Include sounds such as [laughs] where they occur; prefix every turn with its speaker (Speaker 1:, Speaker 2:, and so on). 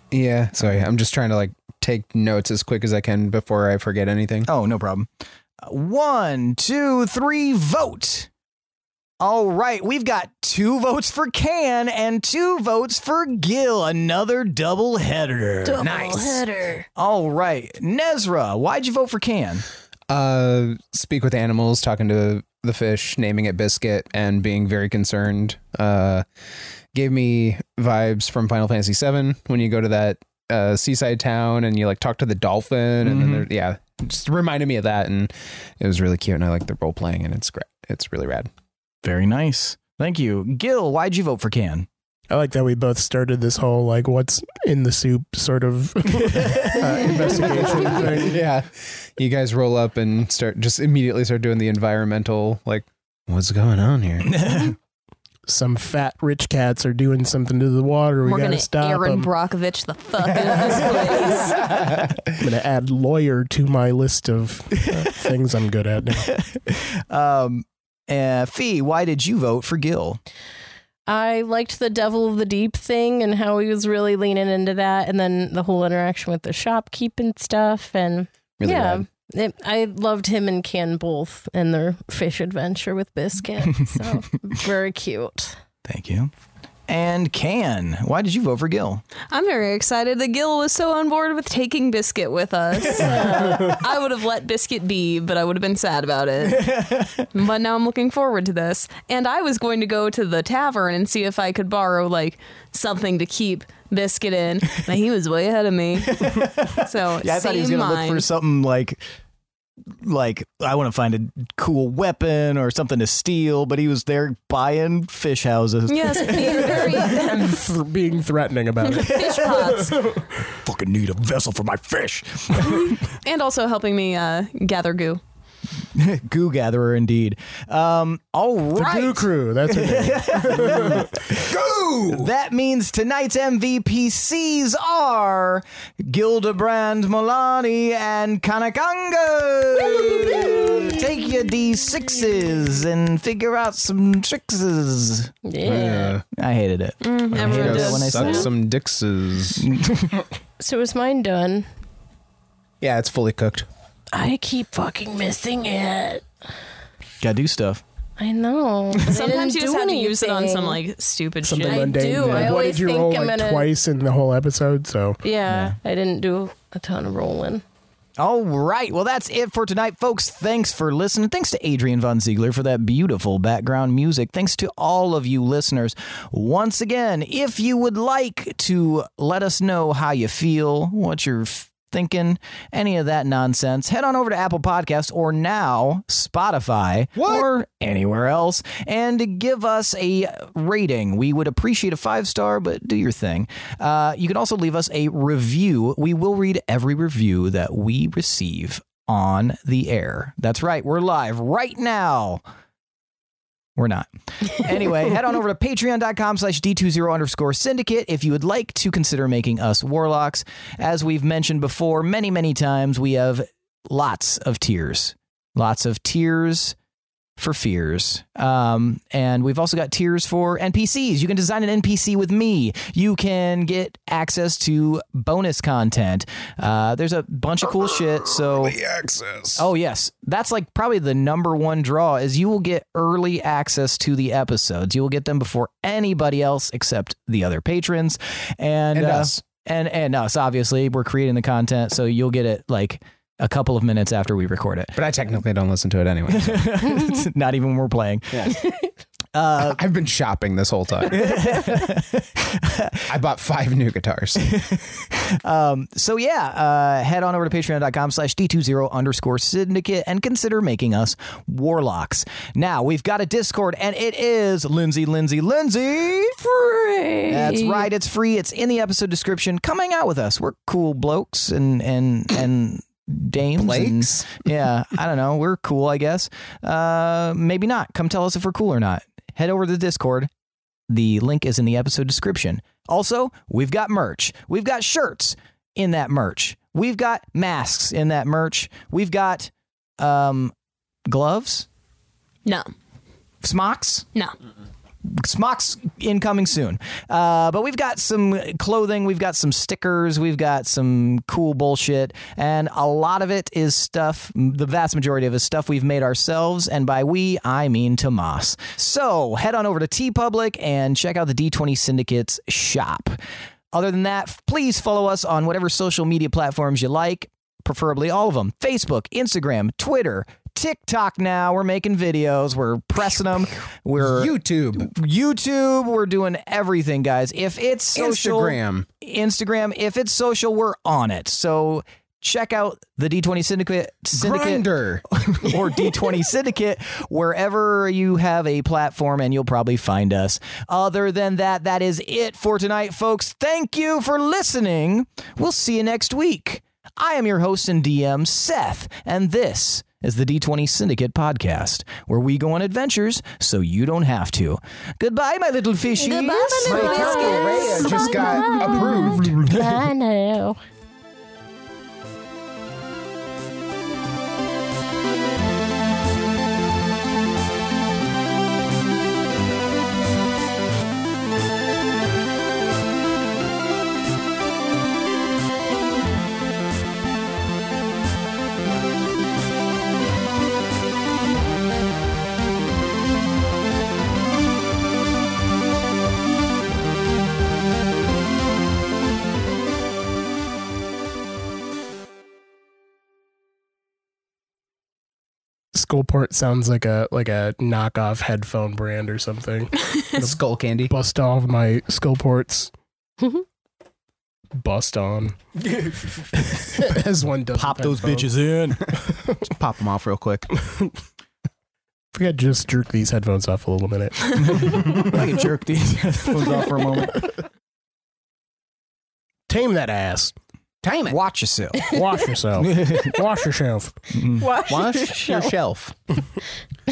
Speaker 1: Yeah. Sorry, I'm just trying to like take notes as quick as I can before I forget anything.
Speaker 2: Oh, no problem. One, two, three, vote. All right, we've got two votes for Can and two votes for Gil. Another double header.
Speaker 3: Double
Speaker 2: nice.
Speaker 3: header.
Speaker 2: All right, Nezra, why'd you vote for Can?
Speaker 1: Uh, speak with animals, talking to the fish, naming it biscuit, and being very concerned. Uh, gave me vibes from Final Fantasy VII when you go to that uh, seaside town and you like talk to the dolphin, and then there, yeah, just reminded me of that, and it was really cute, and I like the role playing, and it's great, it's really rad.
Speaker 2: Very nice. Thank you, Gil. Why'd you vote for [laughs] Can?
Speaker 4: I like that we both started this whole like what's in the soup sort
Speaker 5: [laughs]
Speaker 4: of
Speaker 5: Uh,
Speaker 1: [laughs] investigation
Speaker 4: thing.
Speaker 1: Yeah. You guys roll up and start just immediately start doing the environmental like what's going on
Speaker 2: [laughs]
Speaker 1: here?
Speaker 4: Some fat rich cats are doing something to the water. We
Speaker 5: We're
Speaker 4: gotta
Speaker 5: gonna
Speaker 4: stop
Speaker 5: Aaron
Speaker 4: 'em.
Speaker 5: Brockovich the fuck
Speaker 4: [laughs]
Speaker 5: out of this place.
Speaker 4: I'm gonna add lawyer to my list of uh, things I'm good
Speaker 5: [laughs]
Speaker 4: at now.
Speaker 2: [laughs] Um, uh, Fee, why did you vote for Gil?
Speaker 6: I liked the devil of the deep thing and how he was really leaning into that, and then the whole interaction with the shopkeeping stuff, and
Speaker 1: Really
Speaker 6: yeah,
Speaker 1: rad.
Speaker 6: it, I loved him and Ken both and their fish adventure with Biscuit. [laughs] So very cute.
Speaker 2: Thank you. And Can, why did you vote for Gil?
Speaker 5: I'm very excited that Gil was so on board with taking Biscuit
Speaker 2: [laughs]
Speaker 5: with us. Uh, I would have let Biscuit be, but I would have been sad about
Speaker 2: [laughs]
Speaker 5: it. but now I'm looking forward to this. And I was going to go to the tavern and see if I could borrow, like, something to keep Biscuit in. But he was way ahead
Speaker 2: [laughs]
Speaker 5: of me. so,
Speaker 2: Yeah, I thought he was
Speaker 5: same
Speaker 2: gonna look
Speaker 5: mind.
Speaker 2: for something like like I want to find a cool weapon or something to steal, but he was there buying fish houses.
Speaker 5: Yes, being very-
Speaker 4: and th- being threatening about it.
Speaker 5: Fish pots.
Speaker 2: Fucking need a vessel for my fish.
Speaker 5: [laughs] and also helping me uh, gather goo.
Speaker 2: [laughs] Goo gatherer indeed. Um all right.
Speaker 4: Goo crew, that's her name.
Speaker 2: Goo! That means tonight's MVPCs are Gildebrand Molani and Kanakanga. Take your D6s and figure out some trickses.
Speaker 6: Yeah.
Speaker 2: I hated it.
Speaker 6: Mm,
Speaker 2: I
Speaker 6: everyone
Speaker 2: hated
Speaker 6: does.
Speaker 2: it when I
Speaker 6: Suck
Speaker 2: said it.
Speaker 6: some
Speaker 1: Dixes.
Speaker 6: So is mine done?
Speaker 1: yeah, it's fully cooked.
Speaker 6: I keep fucking missing it.
Speaker 2: Gotta do stuff.
Speaker 6: I know. but I
Speaker 5: Sometimes
Speaker 6: didn't
Speaker 5: you just
Speaker 6: do
Speaker 5: have to use it on some,
Speaker 6: anything.
Speaker 5: like, stupid
Speaker 4: Something
Speaker 5: shit.
Speaker 4: mundane.
Speaker 6: do.
Speaker 4: yeah.
Speaker 6: I
Speaker 4: what
Speaker 6: always
Speaker 4: did you roll
Speaker 6: think I'm
Speaker 4: like
Speaker 6: gonna-
Speaker 4: twice in the whole episode? So
Speaker 6: Yeah, I didn't do a ton of rolling.
Speaker 2: All right. Well, that's it for tonight, folks. Thanks for listening. Thanks to Adrian Von Ziegler for that beautiful background music. Thanks to all of you listeners. Once again, if you would like to let us know how you feel, what you're f- thinking, any of that nonsense, head on over to Apple Podcasts or now Spotify or anywhere else and give us a rating. We would appreciate a five star, but do your thing. Uh, you can also leave us a review. We will read every review that we receive on the air. That's right. We're live right now. We're not. Anyway, head on over to patreon.com slash d20 underscore syndicate if you would like to consider making us warlocks. As we've mentioned before many, many times, we have lots of tiers. Lots of tiers for fears. Um, and we've also got tiers for NPCs. You can design an NPC with me. You can get access to bonus content. Uh, there's a bunch of cool shit. So access. Oh yes, that's like probably the number one draw is you will get early access to the episodes. You will get them before anybody else except the other patrons and,
Speaker 1: And
Speaker 2: uh,
Speaker 1: us.
Speaker 2: and and us. Obviously, we're creating the content, so you'll get it like. a couple of minutes after we record it.
Speaker 1: But I technically don't listen to it anyway.
Speaker 2: Not even when we're playing. [laughs] Uh,
Speaker 1: I've been shopping this
Speaker 2: [laughs]
Speaker 1: whole time. I bought five new
Speaker 2: [laughs]
Speaker 1: guitars.
Speaker 2: um, so yeah, uh, head on over to patreon.com slash d20 underscore syndicate and consider making us warlocks. Now we've got a Discord and it is Lindsay, Lindsay, Lindsay. Free. That's right. It's free. It's in the episode description. Come hang out with us. We're cool blokes and, and, and, Dames, Blakes? yeah, I don't know. We're cool, I guess. Uh, maybe not. Come tell us if we're cool or not. Head over to the Discord the link is in the episode description. Also, we've got merch. We've got shirts in that merch. We've got masks in that merch. We've got um, gloves,
Speaker 5: No,
Speaker 2: smocks.
Speaker 5: no.
Speaker 2: Smocks incoming soon. Uh, but we've got some clothing, we've got some stickers, we've got some cool bullshit, and a lot of it is stuff, the vast majority of it is stuff we've made ourselves, and by we, I mean Tomas. So head on over to T Public and check out the D20 Syndicate's shop. Other than that, please follow us on whatever social media platforms you like, preferably all of them Facebook, Instagram, Twitter. TikTok now. We're making videos. We're pressing them. We're
Speaker 1: YouTube.
Speaker 2: YouTube. We're doing everything, guys. If it's social
Speaker 1: Instagram.
Speaker 2: Instagram, if it's social, we're on it. So check out the D20 Syndicate Syndicate [laughs] or D20 Syndicate wherever you have a platform and you'll probably find us. Other than that, that is it for tonight, folks. Thank you for listening. We'll see you next week. I am your host and DM, Seth, and this is the D20 Syndicate podcast, where we go on adventures so you don't have to. Goodbye, my little fishies. Goodbye, my
Speaker 6: little
Speaker 1: Rhea just got approved.
Speaker 6: I [laughs] know.
Speaker 4: Skullport sounds like a like a knockoff headphone brand or something.
Speaker 1: Skull candy.
Speaker 4: Bust off my Skullports.
Speaker 6: Mm-hmm.
Speaker 4: Bust
Speaker 6: [laughs]
Speaker 4: on. As one does.
Speaker 1: Pop
Speaker 4: with
Speaker 1: those
Speaker 2: [laughs]
Speaker 1: bitches
Speaker 4: in.
Speaker 1: Just pop them off real quick.
Speaker 4: Forget just jerk these headphones off a little minute.
Speaker 2: I can jerk these
Speaker 1: [laughs]
Speaker 2: headphones off for a moment.
Speaker 4: Tame that ass.
Speaker 1: Tame it.
Speaker 2: Watch yourself.
Speaker 6: [laughs]
Speaker 4: Wash yourself. Wash yourself.
Speaker 2: Wash
Speaker 1: Wash your your shelf.